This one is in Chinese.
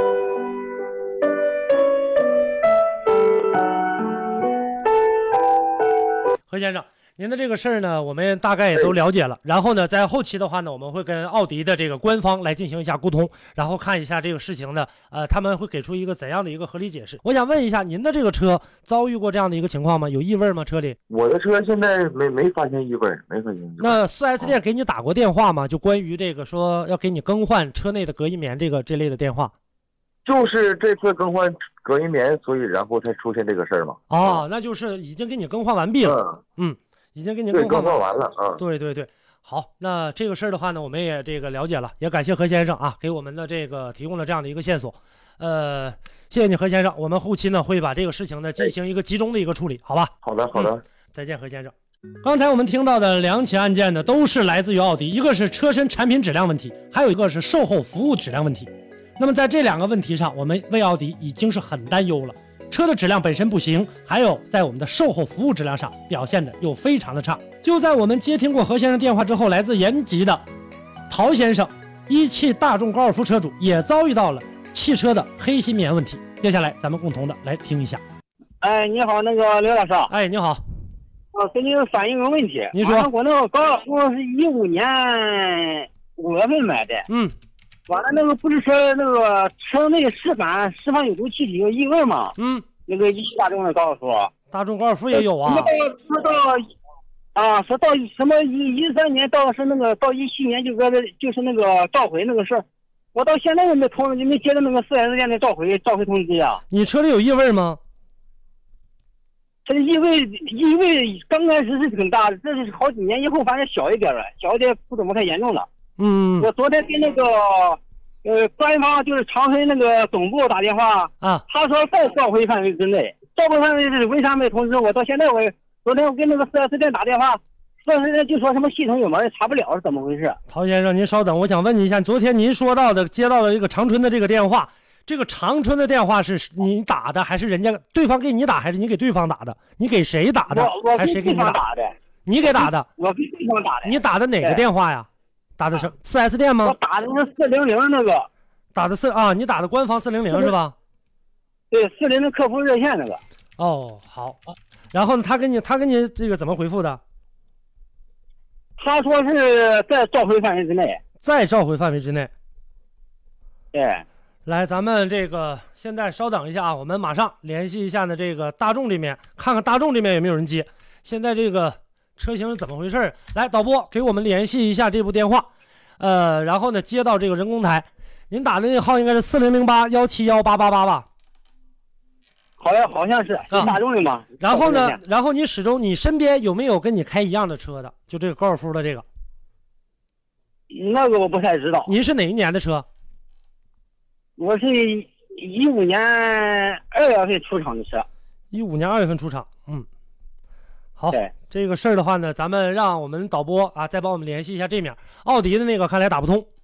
先生，您的这个事儿呢，我们大概也都了解了。然后呢，在后期的话呢，我们会跟奥迪的这个官方来进行一下沟通，然后看一下这个事情呢，呃，他们会给出一个怎样的一个合理解释。我想问一下，您的这个车遭遇过这样的一个情况吗？有异味吗？车里？我的车现在没没发现异味儿，没发现异味儿。那 4S 店给你打过电话吗？就关于这个说要给你更换车内的隔音棉这个这类的电话？就是这次更换隔音棉，所以然后才出现这个事儿嘛。哦，那就是已经给你更换完毕了，嗯，嗯，已经给你对，更更换换完。完了啊。对对对，好，那这个事儿的话呢，我们也这个了解了，也感谢何先生啊，给我们的这个提供了这样的一个线索，呃，谢谢你何先生，我们后期呢会把这个事情呢进行一个集中的一个处理，好吧？好的，好的。嗯再见，何先生。刚才我们听到的两起案件呢，都是来自于奥迪，一个是车身产品质量问题，还有一个是售后服务质量问题。那么在这两个问题上，我们为奥迪已经是很担忧了，车的质量本身不行，还有在我们的售后服务质量上表现的又非常的差。就在我们接听过何先生电话之后，来自延吉的陶先生，一汽大众高尔夫车主也遭遇到了汽车的黑心棉问题。接下来咱们共同的来听一下。哎，你好，那个刘老师啊，哎，你好，我跟您反映个问题。您说完了啊我那个高尔夫是一五年五月份买的，嗯，完了那个不是说那个车内湿反湿反有毒气体有异味吗？嗯，那个一汽大众的高尔夫，大众高尔夫也有啊。说到啊，说到什么一一三年到是那个到一七年就搁这就是那个召回那个事儿，我到现在也没通知，没接到那个四 S 店的召回召回通知呀、你车里有异味吗？它的异味异味刚开始是挺大的，这是好几年以后反正小一点了，小一点不怎么太严重了。嗯我昨天跟那个呃官方就是长春那个总部打电话，啊，他说在召回范围之内，召回范围之内为啥没通知我？到现在我也昨天我跟那个四 S 店打电话，四 S 店就说什么系统有门查不了是怎么回事？陶先生，您稍等，我想问您一下，昨天您说到的接到的这个长春的这个电话，这个长春的电话是你打的，还是人家对方给你打，还是你给对方打的？你给谁打的我？我还跟是谁给对你方打？打的，你给打的？我跟对方打的，你打的哪个电话呀？打的是四 S 店我啊吗？打的是四零零那个，打的四啊，你打的官方四零零是吧？对四零零客服热线那个。哦，好。然后呢，他给你他给你这个怎么回复的？他说是在召回范围之内。在召回范围之内。哎，来，咱们这个现在稍等一下啊，我们马上联系一下呢，这个大众这边看看大众这边有没有人接。现在这个车型是怎么回事儿？来，导播给我们联系一下这部电话，呃，然后呢接到这个人工台，您打的那个号应该是四零零八幺七幺八八八吧？好像好像是啊大众的嘛。然后召回呢热线，然后你始终你身边有没有跟你开一样的车的？就这个高尔夫的这个，那个我不太知道。您是哪一年的车？我是一五年二月份出厂的车。一五年二月份出厂，嗯，好对，这个事儿的话呢，咱们让我们导播啊再帮我们联系一下这面，奥迪的那个看来打不通，